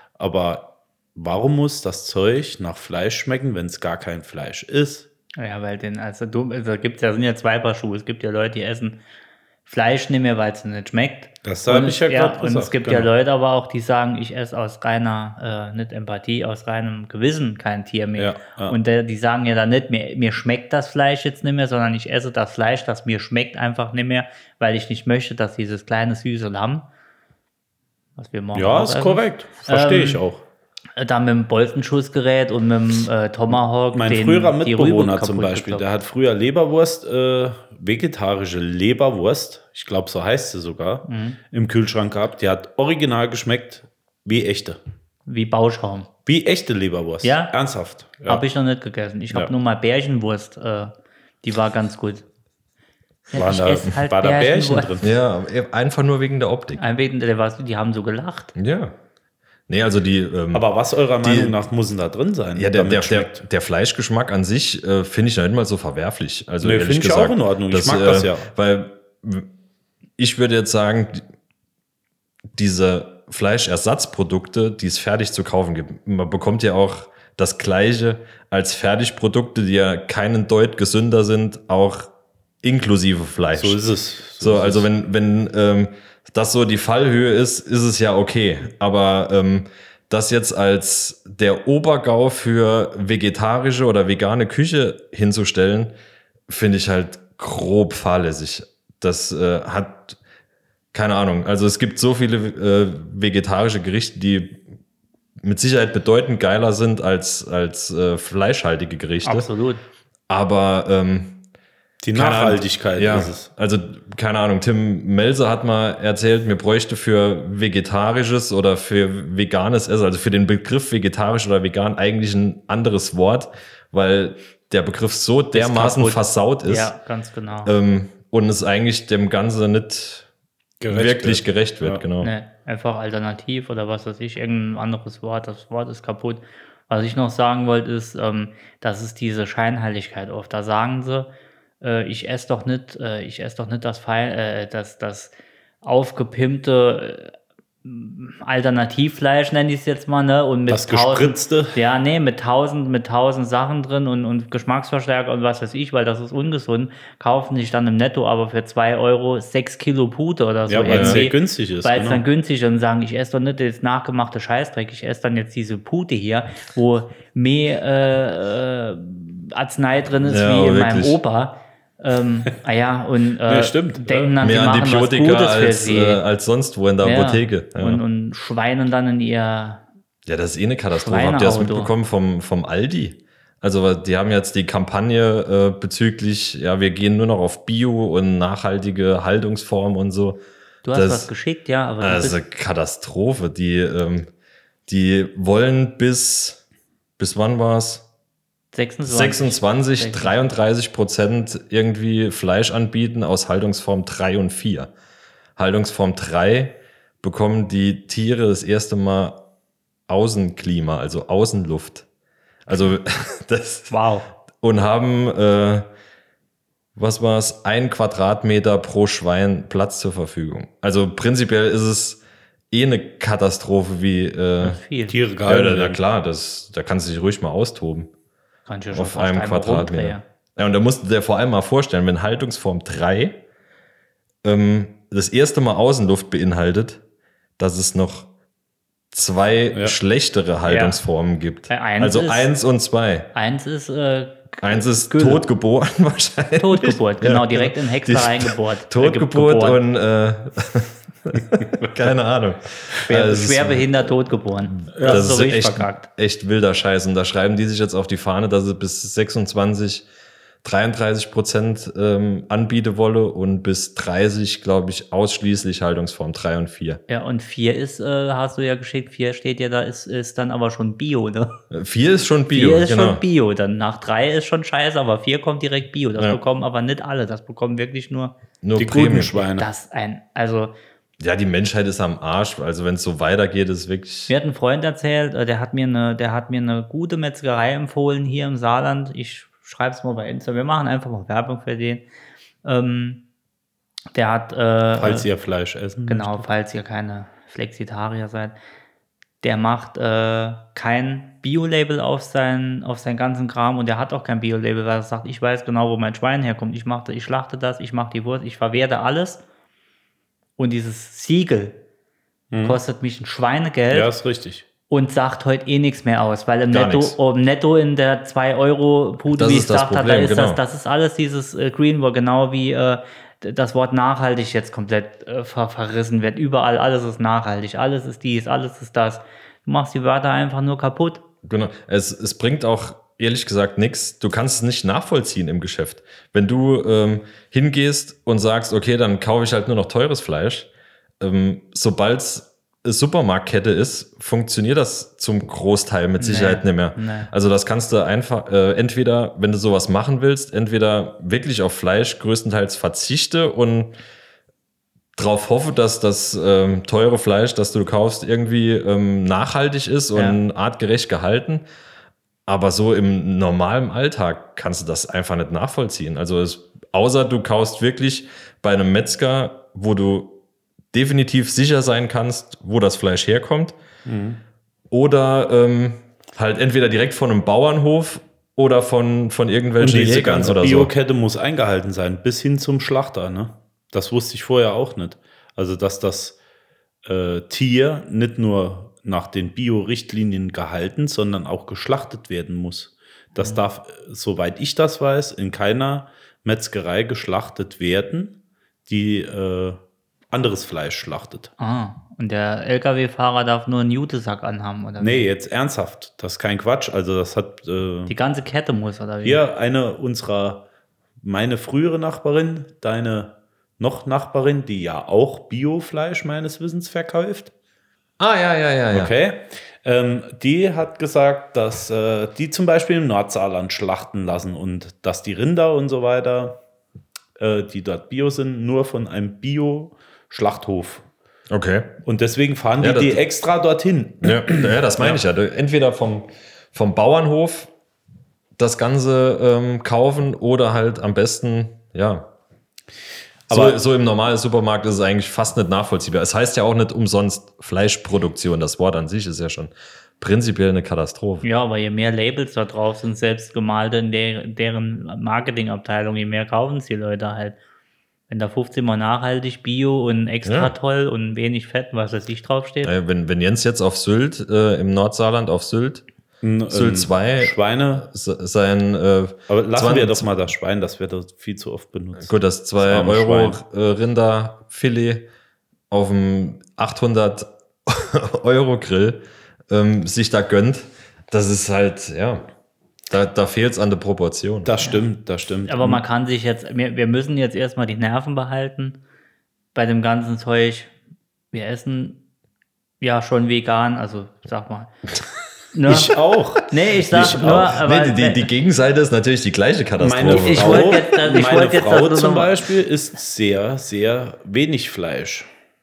Aber warum muss das Zeug nach Fleisch schmecken, wenn es gar kein Fleisch ist? Ja, weil den, also du, also gibt's ja, sind ja zwei Paar Schuhe. Es gibt ja Leute, die essen Fleisch nicht mehr, weil es ihnen nicht schmeckt. Das hab Und ich es- ja grad Und es gesagt, gibt ja genau. Leute aber auch, die sagen, ich esse aus reiner, äh, nicht Empathie, aus reinem Gewissen kein Tier mehr. Ja, ja. Und der, die sagen ja dann nicht, mir, mir schmeckt das Fleisch jetzt nicht mehr, sondern ich esse das Fleisch, das mir schmeckt einfach nicht mehr, weil ich nicht möchte, dass dieses kleine süße Lamm, was wir morgen Ja, auch ist essen, korrekt. Verstehe Ähm, ich auch. äh, Dann mit dem Bolzenschussgerät und mit dem äh, Tomahawk. Mein den- früherer die Rübe Mitbewohner zum kaputt Beispiel, gekloppt. der hat früher Leberwurst, äh, vegetarische Leberwurst, ich glaube, so heißt sie sogar, Mhm. im Kühlschrank gehabt. Die hat original geschmeckt wie echte. Wie Bauschaum. Wie echte Leberwurst. Ja? Ernsthaft. Ja. Habe ich noch nicht gegessen. Ich habe Ja. nur mal Bärchenwurst. Äh, die war ganz gut. Ja, war ich da, ess halt war da Bärchen Bärchenwurst. drin. Ja, einfach nur wegen der Optik. Ein Weg, der war, die haben so gelacht. Ja. Nee, also die. Ähm, Aber was eurer Meinung nach muss denn da drin sein? ja, der, damit der, also der, schmeckt? der Fleischgeschmack an sich äh, finde ich noch nicht mal so verwerflich. Also Nee, ehrlich finde ich gesagt, auch in Ordnung. Ich Das, mag äh, das ja. Weil w- ich würde jetzt sagen, die- diese Fleischersatzprodukte, die es fertig zu kaufen gibt, man bekommt ja auch das Gleiche als Fertigprodukte, die ja keinen Deut gesünder sind, auch inklusive Fleisch. So ist es. So, ist also es. wenn, wenn ähm, das so die Fallhöhe ist, ist es ja okay. Aber ähm, das jetzt als der Obergau für vegetarische oder vegane Küche hinzustellen, finde ich halt grob fahrlässig. Das äh, hat keine Ahnung. Also es gibt so viele äh, vegetarische Gerichte, die mit Sicherheit bedeutend geiler sind als, als äh, fleischhaltige Gerichte. Absolut. Aber ähm, Die keine Ahnung. Nachhaltigkeit ja. ist es. Also, keine Ahnung, Tim Melzer hat mal erzählt, mir bräuchte für vegetarisches oder für veganes Essen, also für den Begriff vegetarisch oder vegan eigentlich ein anderes Wort, weil der Begriff so dermaßen kaputt. versaut ist ja, ganz genau. Äh, ähm, und es eigentlich dem Ganzen nicht wirklich gerecht wird, Ja. genau. Ne, einfach alternativ oder was weiß ich, irgendein anderes Wort. Das Wort ist kaputt. Was ich noch sagen wollte, ist, ähm, das ist diese Scheinheiligkeit oft. Da sagen sie, äh, ich esse doch nicht, äh, ich esse doch nicht das, Fein, äh, das, das aufgepimpte äh, Alternativfleisch, nenne ich es jetzt mal, ne? Und mit Also Das tausend- gespritzte. ja, nee, mit tausend, mit tausend Sachen drin und, und Geschmacksverstärker und was weiß ich, weil das ist ungesund. Kaufen sich dann im Netto aber für zwei Euro sechs Kilo Pute oder so. Ja, weil es irgendwie, sehr günstig ist, Weil es genau. dann günstig ist und sagen, ich esse doch nicht das nachgemachte Scheißdreck, ich esse dann jetzt diese Pute hier, wo mehr äh, äh, Arznei drin ist Ja, wie in aber meinem wirklich. Opa. Ähm, ah ja, und äh, Nee, stimmt, denken ja. dann, die Mehr machen was Antibiotika Gutes für als, sie. äh, als sonst wo in der Ja. Apotheke. Ja. Und, und schweinen dann in ihr Ja, das ist eh eine Katastrophe. Habt ihr das Schweineauto. mitbekommen vom, vom Aldi? Also weil die haben jetzt die Kampagne äh, bezüglich, ja, wir gehen nur noch auf Bio und nachhaltige Haltungsformen und so. Du hast Das- was geschickt, ja, aber du Also bist, Katastrophe. Die, ähm, die wollen bis, bis wann war's? 26. 26, 33 Prozent irgendwie Fleisch anbieten aus Haltungsform 3 und 4. Haltungsform 3 bekommen die Tiere das erste Mal Außenklima, also Außenluft. Also das Wow. und haben äh, was war's, ein Quadratmeter pro Schwein Platz zur Verfügung. Also prinzipiell ist es eh eine Katastrophe, wie äh, Viel. Tiere ja, gehalten. da, da, werden. klar, das, da kannst du dich ruhig mal austoben Kannst du ja schon auf fast einem einmal rumdrehen. Quadratmeter. Ja, und da musst du dir vor allem mal vorstellen, wenn Haltungsform 3 ähm, das erste Mal Außenluft beinhaltet, dass es noch zwei Ja. schlechtere Haltungsformen gibt. Äh, eins also ist- eins und zwei. Eins ist äh, Eins ist Gülle. tot geboren wahrscheinlich. Totgeburt, genau, Ja. direkt in Hexer Die- reingebohrt. Totgeburt Äh, ge- und äh, keine Ahnung. Schwer, Also es ist- schwerbehindert totgeboren. das ist richtig echt, verkackt. echt wilder Scheiß. Und da schreiben die sich jetzt auf die Fahne, dass sie bis 26, 33 Prozent ähm, anbiete wolle und bis 30, glaube ich, ausschließlich Haltungsform 3 und 4. Ja, und vier ist, äh, hast du ja geschickt, vier steht ja da, ist, ist dann aber schon Bio, ne? 4 Äh, ist schon Bio, Vier ist genau. schon Bio, dann nach drei ist schon scheiße, aber vier kommt direkt Bio. Das Ja. bekommen aber nicht alle, das bekommen wirklich nur Nur Die Premium. guten Schweine. das ein. Also, Ja, die Menschheit ist am Arsch. Also wenn es so weitergeht, ist wirklich. mir hat ein Freund erzählt, äh, der hat mir eine, der hat mir eine gute Metzgerei empfohlen hier im Saarland. Ich schreibe es mal bei Insta. Wir machen einfach mal Werbung für den. Ähm, der hat, äh, Falls ihr Fleisch essen. Genau, falls ihr keine Flexitarier seid. Der macht äh, kein Bio-Label auf seinen, auf seinen ganzen Kram und der hat auch kein Bio-Label, weil er sagt, ich weiß genau, wo mein Schwein herkommt. Ich, mache, ich schlachte das, ich mache die Wurst, ich verwerte alles. Und dieses Siegel Hm? kostet mich ein Schweinegeld Mhm. Ja, ist richtig. und sagt heute eh nichts mehr aus, weil im Gar Netto, nix. im Netto in der 2 euro pude Das wie ich ist das gesagt habe, da Problem, ist das, genau. das ist alles dieses äh, Greenwall, genau wie äh, d- das Wort nachhaltig jetzt komplett äh, ver verrissen wird. Überall, alles ist nachhaltig, alles ist dies, alles ist das. Du machst die Wörter einfach nur kaputt. Genau. Es, es bringt auch ehrlich gesagt nichts. Du kannst es nicht nachvollziehen im Geschäft. Wenn du ähm, hingehst und sagst, okay, dann kaufe ich halt nur noch teures Fleisch, ähm, sobald es eine Supermarktkette ist, funktioniert das zum Großteil mit Sicherheit nicht mehr. Nee. Also das kannst du einfach, äh, entweder, wenn du sowas machen willst, entweder wirklich auf Fleisch größtenteils verzichte und drauf hoffe, dass das ähm, teure Fleisch, das du kaufst, irgendwie ähm, nachhaltig ist und artgerecht gehalten. Aber so im normalen Alltag kannst du das einfach nicht nachvollziehen. Also es, außer du kaufst wirklich bei einem Metzger, wo du definitiv sicher sein kannst, wo das Fleisch herkommt. Mhm. Oder ähm, halt entweder direkt von einem Bauernhof oder von, von Und irgendwelchen diese Jägern ganze oder so. Biokette muss eingehalten sein, bis hin zum Schlachter. Ne? Das wusste ich vorher auch nicht. Also, dass das äh, Tier nicht nur nach den Bio-Richtlinien gehalten, sondern auch geschlachtet werden muss. Das darf, äh, soweit ich das weiß, in keiner Metzgerei geschlachtet werden, die äh, anderes Fleisch schlachtet. Ah, und der LKW-Fahrer darf nur einen Jutesack anhaben, oder? wie? Nee, jetzt ernsthaft. Das ist kein Quatsch. Also, das hat. Äh, Die ganze Kette muss, oder wie? Hier eine unserer, meine frühere Nachbarin, deine noch Nachbarin, die ja auch Biofleisch meines Wissens verkauft. Ah, ja, ja, ja, ja. Okay. Ähm, die hat gesagt, dass äh, die zum Beispiel im Nordsaarland schlachten lassen und dass die Rinder und so weiter, äh, die dort Bio sind, nur von einem Bio-Schlachthof. Okay. Und deswegen fahren Ja, die, die das- extra dorthin. Ja, ja das meine ich ja. Du- Entweder vom, vom Bauernhof das Ganze ähm, kaufen oder halt am besten, ja. Aber so, Aber- so im normalen Supermarkt ist es eigentlich fast nicht nachvollziehbar. Es heißt ja auch nicht umsonst Fleischproduktion. Das Wort an sich ist ja schon prinzipiell eine Katastrophe. Ja, aber je mehr Labels da drauf sind, selbst gemalte in der, deren Marketingabteilung, je mehr kaufen es die Leute halt. Wenn da 15 mal nachhaltig, bio und extra Ja. toll und wenig Fett, was weiß ich, draufsteht. Äh, Wenn, wenn Jens jetzt auf Sylt, äh, im Nordsaarland auf Sylt, Ein, Sylt 2 Ähm, Schweine. se- sein äh, Aber lassen 20 wir doch mal das Schwein, das wird doch viel zu oft benutzt. Gut, das Das 2 arme Euro äh, Rinderfilet auf dem 800 Euro Grill ähm, sich da gönnt, das ist halt, ja, da, da fehlt es an der Proportion. Das stimmt, das stimmt. Aber man kann sich jetzt, wir, wir müssen jetzt erstmal die Nerven behalten bei dem ganzen Zeug. Wir essen ja schon vegan, also sag mal. Nur, Ich auch. nee, ich sag Ich nur, auch. aber nee, die, die, die Gegenseite ist natürlich die gleiche Katastrophe. Meine Ich Frau, wollte jetzt- also ich meine wollte jetzt Frau das nur zum noch- Beispiel isst sehr, sehr wenig Fleisch.